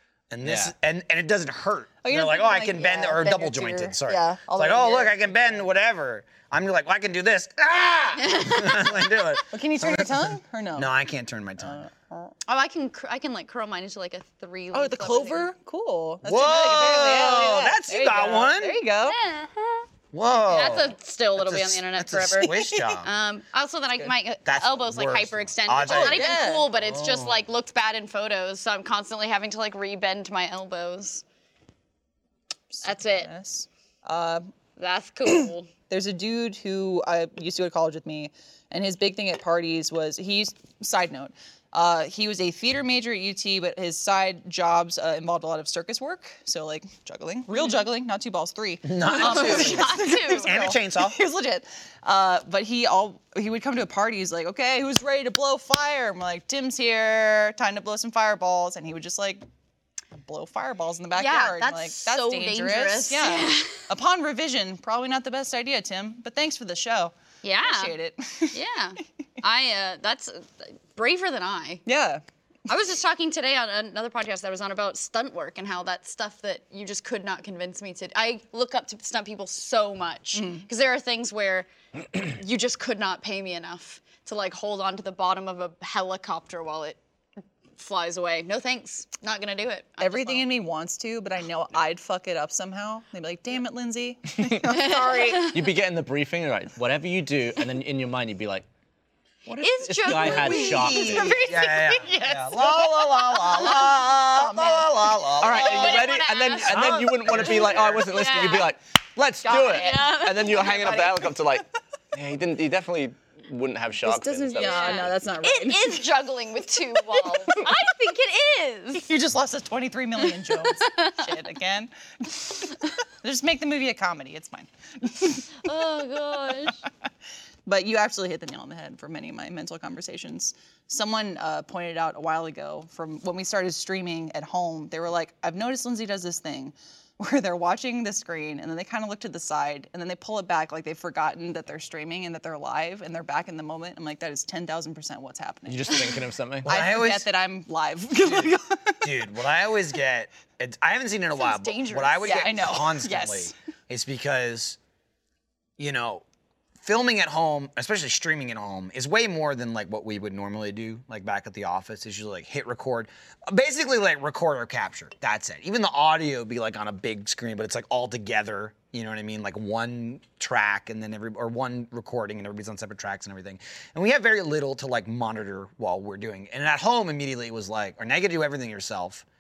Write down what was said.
and this Yeah. and and it doesn't hurt. you're you're not like, oh, thinking I like, can bend yeah, or bend your double finger. jointed. Sorry. Yeah, It's all like, the way oh, here. look, I can bend whatever. I'm like, well, I can do this. Ah! I do it. But can you turn your tongue or no? No, I can't turn my Uh. tongue. Oh, I can cr- I can like curl mine into like a three. Oh, the clover. Cool. That's Whoa, genetic, apparently. Yeah, look at that. that's- you There got go. one. There you go. Whoa. Uh-huh. That's a still that'll Oh, be on That's a- the internet that's forever. A squish job. Um, also, then I, my That's the elbows like worst. hyperextend, Oh, which is I- not even Yeah. cool, but it's just like looked bad in photos. So I'm constantly having to like rebend my elbows. That's it. Yes. Um, That's cool. there's a dude who uh, used to go to college with me, and his big thing at parties was he used, side note, uh, he was a theater major at UT, but his side jobs uh, involved a lot of circus work. So, like juggling, real Mm-hmm. juggling, not two balls, three. Not two. Got to. and a chainsaw. he was legit. Uh, but he all he would come to a party. He's like, okay, who's ready to blow fire? And we're like, Tim's here. Time to blow some fireballs. And he would just like blow fireballs in the backyard. that's like, that's so dangerous. dangerous. Yeah. Upon revision, probably not the best idea, Tim. But thanks for the show. Yeah. Appreciate it. Yeah. I uh, that's uh, braver than I. yeah. I was just talking today on another podcast that I was on about stunt work and how that stuff that you just could not convince me to. I look up to stunt people so much because there are things where you just could not pay me enough to like hold on to the bottom of a helicopter while it flies away. No thanks. Not gonna do it. I just Everything in won't. me wants to, but I know I'd fuck it up somehow. They'd be like, damn it, Lindsay. You'd be getting the briefing, like, whatever you do, and then in your mind, you'd be like, what if It's this just guy had sharp Wee. teeth? Yeah, yeah, yeah. yeah. Yes. La la la la la la la la. All right, you are you wouldn't ready? wanna And then, ask. and then you wouldn't want to be like, oh, I wasn't listening. You'd be Yeah. like, let's do it. Yeah. And then you're hanging up the helicopter, like, yeah, he didn't. He definitely wouldn't have sharp fins. That was- no, that's not It is juggling with two balls. I think it is. You just lost us 23 million Jones. Shit, again. just make the movie a comedy. It's fine. Oh gosh. But you absolutely hit the nail on the head for many of my mental conversations. Someone uh, pointed out a while ago from when we started streaming at home, they were like, I've noticed Lindsay does this thing where they're watching the screen and then they kind of look to the side and then they pull it back like they've forgotten that they're streaming and that they're live and they're back in the moment. I'm like, that is 10,000% what's happening. You're just thinking of something. I, I forget always- that I'm live. Dude, what I always get, it's, I haven't seen it in a while, but what I would Yeah, get I know. constantly Yes. is because, you know, filming at home, especially streaming at home, is way more than like what we would normally do, like back at the office. It's usually like hit record, basically like record or capture. That's it. Even the audio would be like on a big screen, but it's like all together. You know what I mean? Like one track and then every or one recording and everybody's on separate tracks and everything. And we have very little to like monitor while we're doing. it. And at home immediately it was like, or now you gotta do everything yourself.